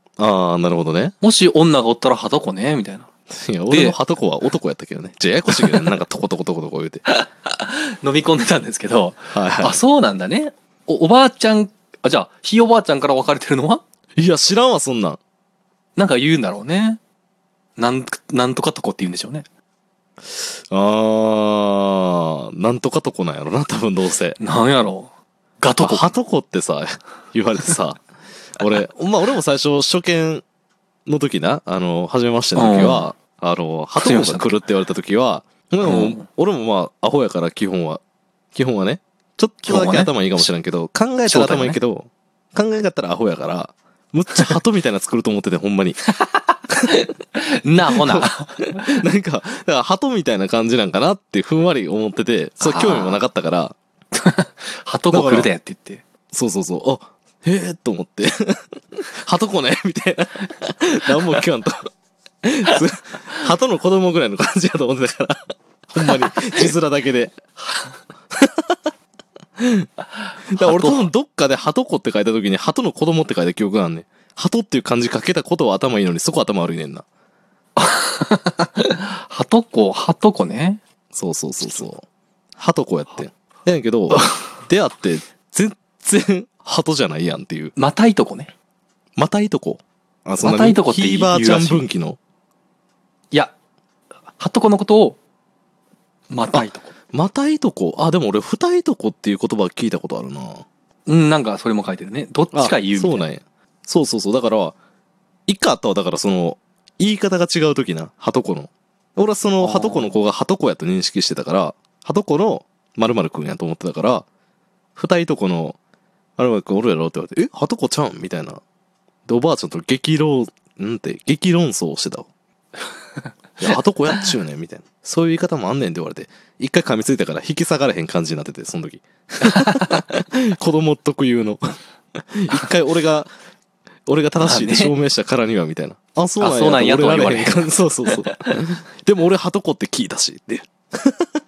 ああなるほどねもし女がおったらはとこねみたいないや俺のはとこは男やったけどねじゃあややこしいけどねなんかトコトコトコトコ言うて飲み込んでたんですけどはいはあそうなんだねおおばあちゃんあじゃあひいおばあちゃんから別れてるのはいいや知らんわそんなんなんか言うんだろうねなんなんとかとこって言うんでしょうねあー、なんとかとこなんやろな、多分どうせ。なんやろうガとこはとこってさ、 言われてさ、俺、まあ俺も最初、初見の時な、あの、初めましての時は、あの、はとこが来るって言われた時は、でうもん俺もまあ、アホやから基本は、基本はね、ちょっとだけ頭いいかもしれんけど、考えたら頭いいけど、考えたらアホやから、むっちゃ鳩みたいなの作ると思ってて、ほん まに。 なほななんか、だから鳩みたいな感じなんかなってふんわり思ってて、そう、興味もなかったから、はとこ来るでって言ってそうそうそう。あ、へえと思って。 鳩子ね みたいな。何も聞かんと。 す鳩の子供ぐらいの感じやと思ってたから。 ほんまに、字面だけで。だから俺多分どっかで鳩子って書いた時に鳩の子供って書いた記憶があんねん。鳩っていう漢字書けたことは頭いいのにそこ頭悪いねんな。はとこはとこねそうそうそうそう。鳩子やってん。やねんけど、出会って全然鳩じゃないやんっていう。またいとこねまたいとこ。あ、またいとこって言うヒーバーちゃん分岐の。いや、はとこのことを、またいとこ。またいとこ。あ、でも俺、二いとこっていう言葉聞いたことあるな。うん、なんかそれも書いてるね。どっあちか言うみたいそうな。なんや。そうそうそう。だから、一家あったは、だからその、言い方が違う時な。はとこの。俺はその、あーはとこの子がはとこやと認識してたから、はとこの〇〇くんやと思ってたから、二いとこの〇〇くんおるやろって言われて、え、はとこちゃんみたいな。で、おばあちゃんと激論、んって、激論争をしてたわ。いや、はとこやっちゅうねんみたいな。そういう言い方もあんねんって言われて、一回噛みついたから引き下がれへん感じになってて、その時。 子供特有の。一回俺が、俺が正しいで証明したからにはみたいな。あ、そうなんや。あそうなんやとは言われへん俺られへん。そうそうそう。でも俺、はとこって聞いたし、って。